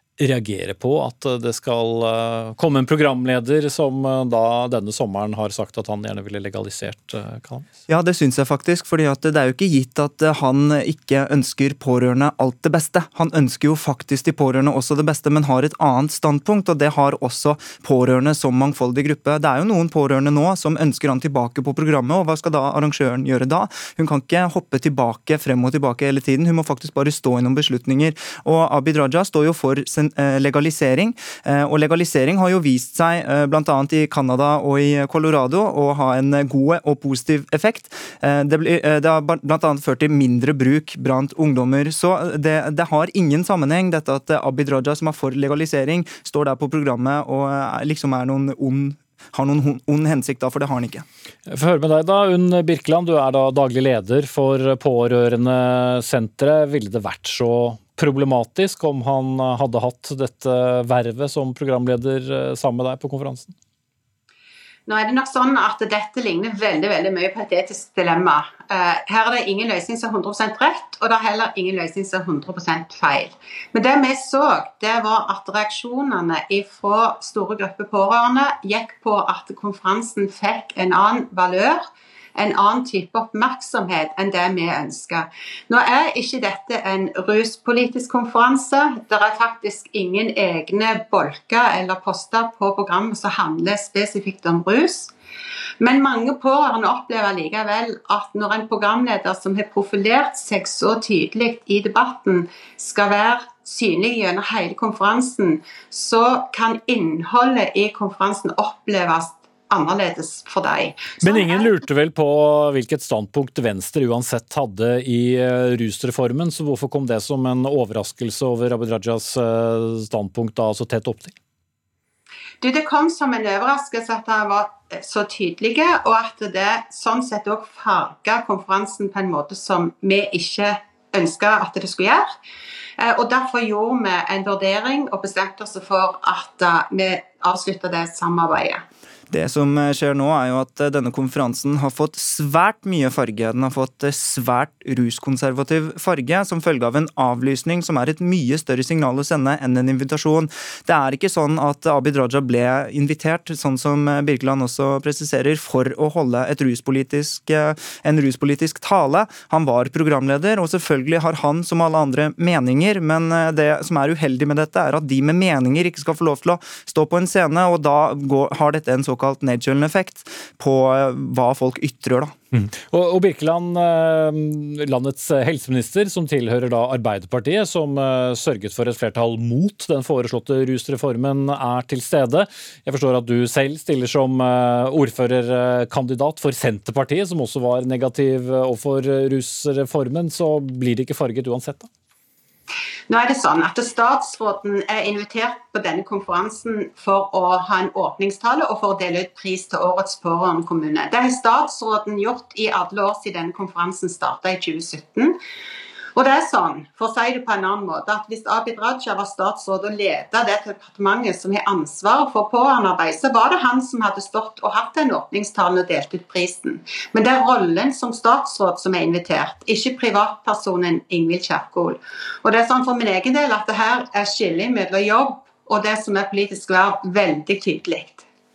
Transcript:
reagere på at det skal eh, komme en programleder som eh, da denne sommeren har sagt at han gjerne ville legalisert eh, cannabis? Ja, det syns jeg faktisk. fordi det er jo ikke gitt at han ikke ønsker pårørende alt det beste. Han ønsker jo faktisk de pårørende også det beste, men har et annet standpunkt. Og det har også pårørende som mangfoldig gruppe. Det er jo noen pårørende nå som ønsker han tilbake på programmet, og hva skal da arrangøren gjøre da? Hun kan ikke hoppe tilbake frem og tilbake hele tiden, hun må faktisk bare stå i noen beslutninger. Og Abid Raja står jo for Eh, legalisering. Eh, og legalisering har jo vist seg eh, bl.a. i Canada og i Colorado å ha en god og positiv effekt. Det, blir, det har bl.a. ført til mindre bruk blant ungdommer. Så det, det, har ingen sammenheng, dette at Abid Raja, som er for legalisering, står der på programmet og liksom er noen ond har noen ond hensikt, da, for det har han ikke. Få høre med deg da, Unn Birkeland, du er da daglig leder for Pårørendesenteret. Ville det vært så problematisk om han hadde hatt dette vervet som programleder eh, sammen med deg på konferansen? Nå er det nok sånn at Dette ligner veldig veldig mye på et etisk dilemma. Eh, her er det ingen løsning som er 100 rett, og det er heller ingen løsning som er 100% feil. Men det vi så, det var at reaksjonene fra store grupper pårørende gikk på at konferansen fikk en annen valør en annen type oppmerksomhet enn det vi ønsker. Nå er ikke dette en ruspolitisk konferanse. Det er faktisk ingen egne bolker eller poster på programmet som handler spesifikt om rus. Men mange pårørende opplever likevel at når en programleder som har profilert seg så tydelig i debatten, skal være synlig gjennom hele konferansen, så kan innholdet i konferansen oppleves annerledes for deg. Så Men ingen lurte vel på hvilket standpunkt Venstre uansett hadde i eh, rusreformen, så hvorfor kom det som en overraskelse over Abid Rajas eh, standpunkt da så tett opptil? Du, Det kom som en overraskelse at han var eh, så tydelig, og at det sånn sett òg farga konferansen på en måte som vi ikke ønska at det skulle gjøre. Og Derfor gjorde vi en vurdering og bestemte oss for at vi avslutta det samarbeidet. Det som eh, skjer nå, er jo at eh, denne konferansen har fått svært mye farge. Den har fått eh, svært ruskonservativ farge som følge av en avlysning som er et mye større signal å sende enn en invitasjon. Det er ikke sånn at Abid Raja ble invitert, sånn som Birkeland også presiserer, for å holde ruspolitisk, en ruspolitisk tale. Han var programleder, og selvfølgelig har han som alle andre meninger, men det som er uheldig med dette, er at de med meninger ikke skal få lov til å stå på en scene, og da går, har dette en såkalt såkalt nedkjølende effekt på eh, hva folk ytrer. da. Mm. Og, Birkeland, eh, landets helseminister, som tilhører da Arbeiderpartiet, som uh, sørget for et flertall mot den foreslåtte rusreformen, er til stede. Jeg forstår at du selv stiller som ordførerkandidat for Senterpartiet, som også var negativ overfor rusreformen. Så blir det ikke farget uansett, da? Nå er det sånn at Statsråden er invitert på denne konferansen for å ha en åpningstale og for å dele ut pris til årets pårørendekommune. Det har statsråden gjort i alle år siden denne konferansen starta i 2017. Og det er sånn, for å si det på en annen måte, at Hvis Abid Raja var statsråd og ledet det departementet som har ansvaret for pårørendearbeid, så var det han som hadde stått og hatt den åpningstalen og delt ut prisen. Men det er rollen som statsråd som er invitert, ikke privatpersonen Ingvild Kjerkol. Og det er sånn for min egen del at det her er skillet mellom jobb og det som er politisk verv, veldig tydelig.